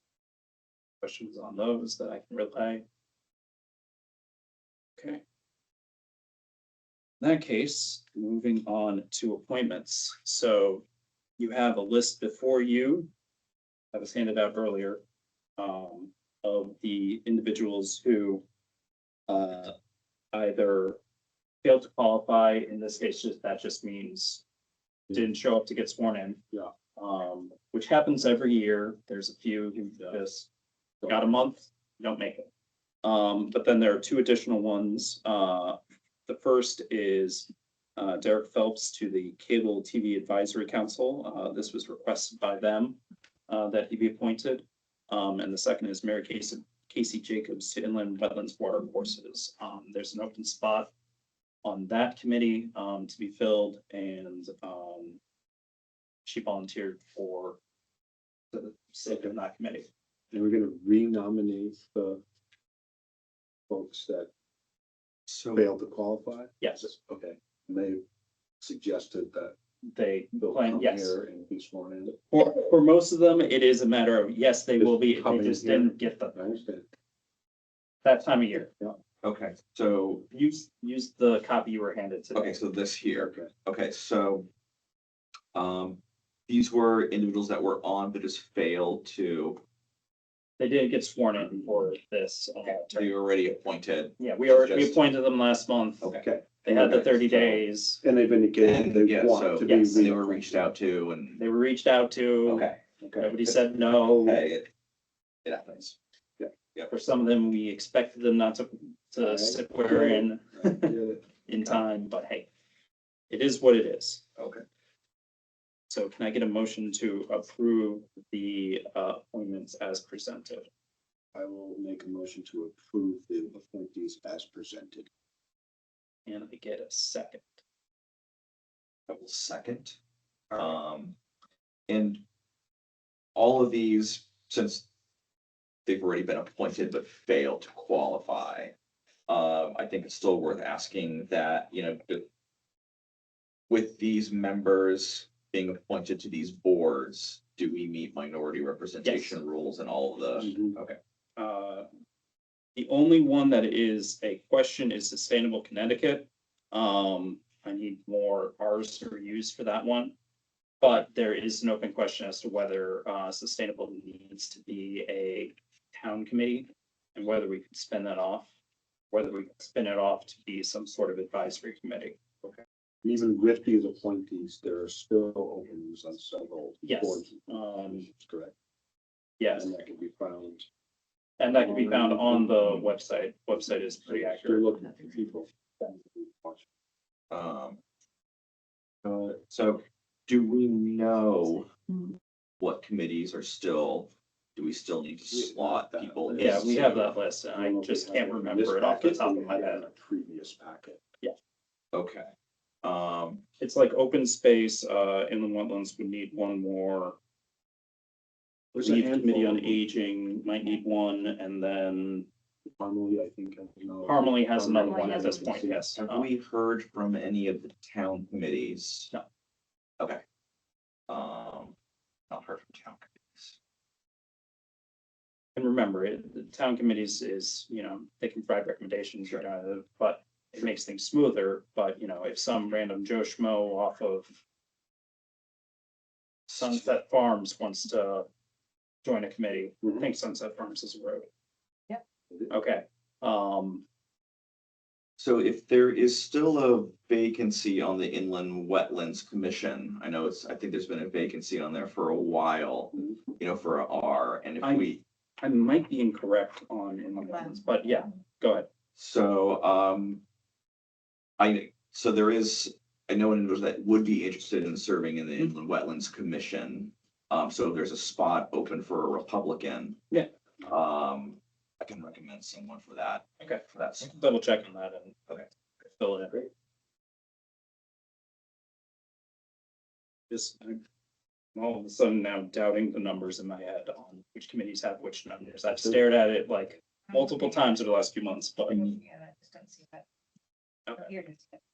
Questions on those that I can relay? Okay. In that case, moving on to appointments. So you have a list before you that was handed out earlier um, of the individuals who uh, either failed to qualify, in this case, just- that just means didn't show up to get sworn in. Yeah. Um, which happens every year. There's a few who just got a month, don't make it. Um, but then there are two additional ones. Uh, the first is uh, Derek Phelps to the Cable TV Advisory Council. Uh, this was requested by them uh, that he be appointed. Um, and the second is Mary Casey, Casey Jacobs to Inland Wetlands Water Courses. Um, there's an open spot on that committee, um, to be filled and, um, she volunteered for the sake of that committee. And we're gonna renominate the folks that So, failed to qualify? Yes, Okay, and they suggested that they they'll plan, come yes. here and be sworn in. For, for most of them, it is a matter of, yes, they will be, Just come they in just here. didn't get the, I understand. that time of year. okay, so, Use, use the copy you were handed okay, today. so this here, Okay. okay, so. Um, these were individuals that were on but just failed to, They didn't get sworn in for this. uh, term. they were already appointed. Yeah, we are, we Just- appointed them last month. Okay. They had the Okay, thirty so- days. And they've indicated And, they yeah, want so, to be. yes, and they were reached out to and, They were reached out to. okay, Nobody said no. hey, it, it happens. For some of them, we expected them not to, to Alright. sit where in, reached. in time, but hey, it is what it is. Okay. So can I get a motion to approve the uh, appointments as presented? I will make a motion to approve the appointees as presented. And I get a second. I will second. Um, and all of these, since they've already been appointed but failed to qualify, um, I think it's still worth asking that, you know, the- with these members being appointed to these boards, do we meet minority representation rules and all of the? Mhm. Uh, The only one that is a question is Sustainable Connecticut. Um, I need more Rs or Us for that one. But there is an open question as to whether uh, Sustainable needs to be a town committee and whether we could spin that off, whether we could spin it off to be some sort of advisory committee. Even with these appointees, there are still openings on several. Yes. boards. Um, Correct. yes, And that can be found. and that can be found on the website. Website is pretty You're accurate. looking for people. Um, uh, so do we know what committees are still, do we still need to slot people? in? Yeah, we have that list. and I just can't remember it off the top of my head. Previous packet. Okay, um, It's like open space, uh, inland wetlands would need one more. There's a Leave handful committee on of them. aging might need one, and then Harmony, I think. I know. Harmony has another Harmony one at this has point, one. yes. have Uh, we heard from any of the town committees? No. Okay. Um, not heard from town committees. And remember, it- the town committees is, you know, they can provide recommendations, you Sure. know, but it makes things smoother, but you know, if some random Joe Schmo off of Sunset Farms wants to join a committee, Mm-hmm. I think Sunset Farms is a road. Yep. Okay, um, So if there is still a vacancy on the Inland Wetlands Commission, I know it's, I think there's been a vacancy on there for a while, Mhm. you know, for a R, and if Mm-hmm. I- we, I might be incorrect on inland wetlands, but yeah, go ahead. so, um, I, so there is, I know an individual that would be interested in serving in the Mm-hmm. Inland Wetlands Commission. Um, so if there's a spot open for a Republican. Yeah. Um, I can recommend someone for that. Okay. For that. spot. Double check on that and. Okay. Fill it in. Just, I'm all of a sudden now doubting the numbers in my head on which committees have which numbers. I've stared at it like multiple times over the last few months, but. Yeah, I just don't see that. Okay. Here it is.